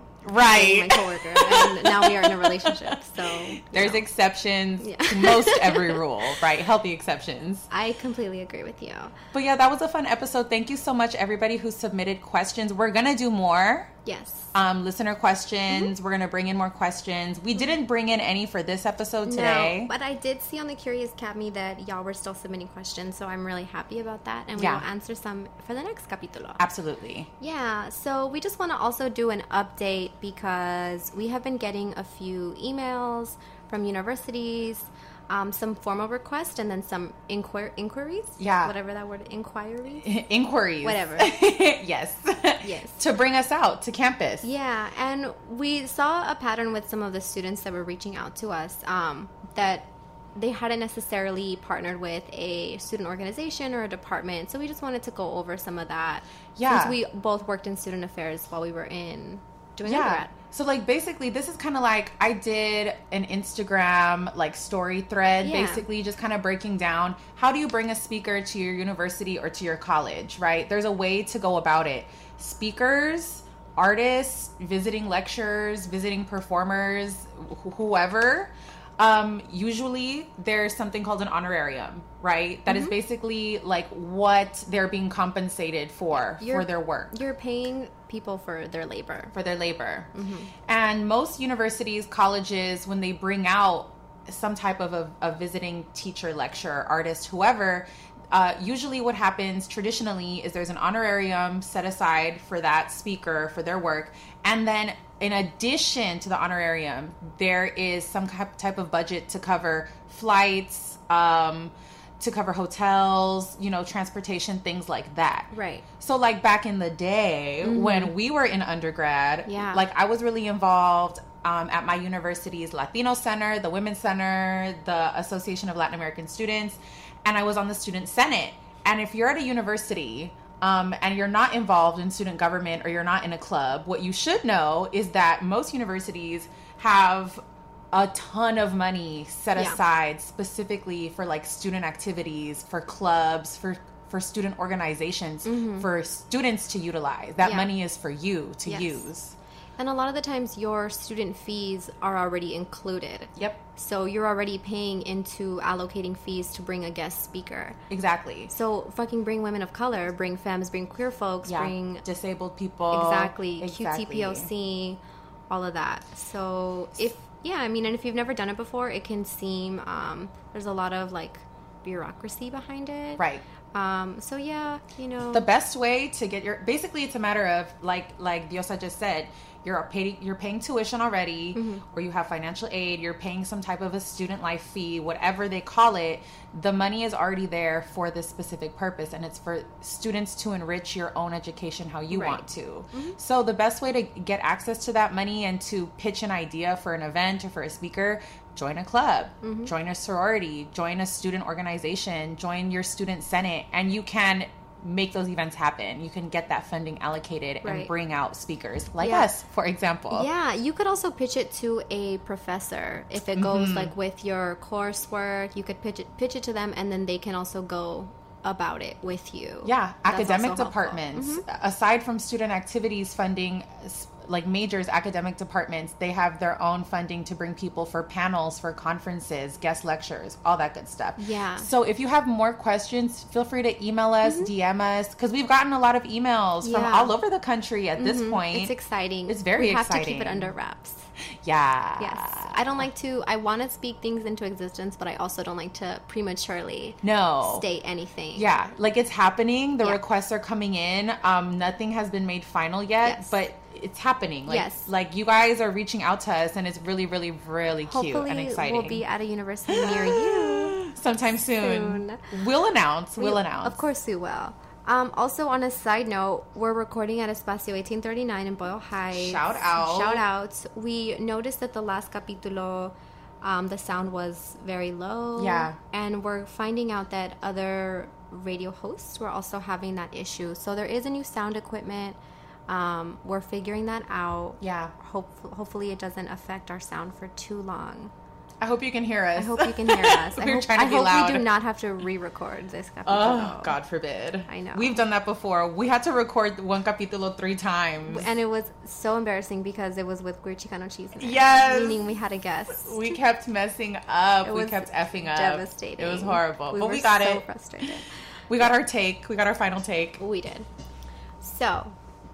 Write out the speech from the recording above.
dating right. my coworker, and now we are in a relationship. So you There's know, exceptions to most every rule, right? Healthy exceptions. I completely agree with you. But yeah, that was a fun episode. Thank you so much, everybody who submitted questions. We're gonna do more Yes. Mm-hmm. um, listener questions. We're gonna bring in more questions. We didn't bring in any for this episode No, today. but I did see on the Curious Cat me that y'all were still submitting questions, so I'm really happy about that, and we Yeah. will answer some for the next capítulo. Absolutely. Yeah, so we just want to also do an update because we have been getting a few emails from universities um, some formal requests and then some inquir- inquiries. Yeah. Whatever that word, inquiries. Inquiries. Whatever. yes. Yes. to bring us out to campus. Yeah, and we saw a pattern with some of the students that were reaching out to us um, that they hadn't necessarily partnered with a student organization or a department. So we just wanted to go over some of that. Yeah. Since we both worked in student affairs while we were in doing undergrad. So like basically this is kind of like I did an Instagram like story thread Yeah. basically just kind of breaking down how do you bring a speaker to your university or to your college, right? There's a way to go about it. Speakers, artists, visiting lecturers, visiting performers, wh- whoever um, usually there's something called an honorarium, right? Mm-hmm. That is basically like what they're being compensated for for You're- their work You're paying people for their labor. Mm-hmm. for their labor. And most universities, colleges, when they bring out some type of a, a visiting teacher, lecturer, artist, whoever, uh, usually what happens traditionally is there's an honorarium set aside for that speaker for their work. And then in addition to the honorarium, there is some ki- type of budget to cover flights, um, to cover hotels, you know, transportation, things like that. Right. Mm-hmm. So like back in the day when we were in undergrad, Yeah. like I was really involved um, at my university's Latino Center, the Women's Center, the Association of Latin American Students, and I was on the Student Senate. And if you're at a university um, and you're not involved in student government or you're not in a club, what you should know is that most universities have a ton of money set Yeah. aside specifically for like student activities, for clubs, for for student organizations, for students to utilize. Mm-hmm. That Yeah. money is for you to Yes. use. And a lot of the times your student fees are already included. Yep. So you're already paying into allocating fees to bring a guest speaker. Exactly. So fucking bring women of color, bring femmes, bring queer folks, bring disabled people. exactly, QTPOC, all of that. So if yeah, I mean, and if you've never done it before, it can seem um, there's a lot of like bureaucracy behind it, Right. Um, so yeah, you know, The best way to get your basically it's a matter of like like Diosa just said, you're paying you're paying tuition already, Mm-hmm. or you have financial aid, you're paying some type of a student life fee, whatever they call it. The money is already there for this specific purpose, and it's for students to enrich your own education how you want to. Mm-hmm. So the best way to get access to that money and to pitch an idea for an event or for a speaker. Join a club, Mm-hmm. join a sorority, join a student organization, join your student senate, and you can make those events happen. You can get that funding allocated and Right. bring out speakers like Yeah. us, for example. Yeah, you could also pitch it to a professor if it goes Mm-hmm. like with your coursework. You could pitch it pitch it to them, and then they can also go about it with you. Yeah, That's academic also helpful. Mm-hmm. departments, aside from student activities funding, s- like majors, academic departments, they have their own funding to bring people for panels, for conferences, guest lectures, all that good stuff. Yeah. Mm-hmm. So if you have more questions, feel free to email us, DM us, because we've gotten a lot of emails from Yeah. Mm-hmm. all over the country at this point. It's exciting. It's very we have exciting. to keep it under wraps. Yeah. Yes, I don't like to. I want to speak things into existence, but I also don't like to prematurely No. state anything. Yeah, like it's happening. The Yeah. requests are coming in. Um, nothing has been made final yet, Yes. but it's happening. Like, Yes. like you guys are reaching out to us, and it's really, really, really cute Hopefully, and exciting. we'll be at a university near you. sometime soon. soon. We'll announce. We- We'll announce. Of course, we will. Um, also, on a side note, we're recording at Espacio 1839 in Boyle Heights. Shout out. Shout outs. We noticed that the last capítulo, um, the sound was very low. Yeah. And we're finding out that other radio hosts were also having that issue. So there is a new sound equipment. Um, we're figuring that out. Yeah. Hope- hopefully, it doesn't affect our sound for too long. I hope you can hear us. I hope you can hear us. I We're hope, trying to I be hope loud. we do not have to re-record this capítulo. Oh, God forbid. I know. We've done that before. We had to record one capítulo three times. And it was so embarrassing because it was with Greer Chicano cheese. in it, Yes. Meaning we had a guest. we kept messing up. It we was kept effing up. Devastating. It was horrible. but were we got so it. frustrated. We got our take. We got our final take. We did. So,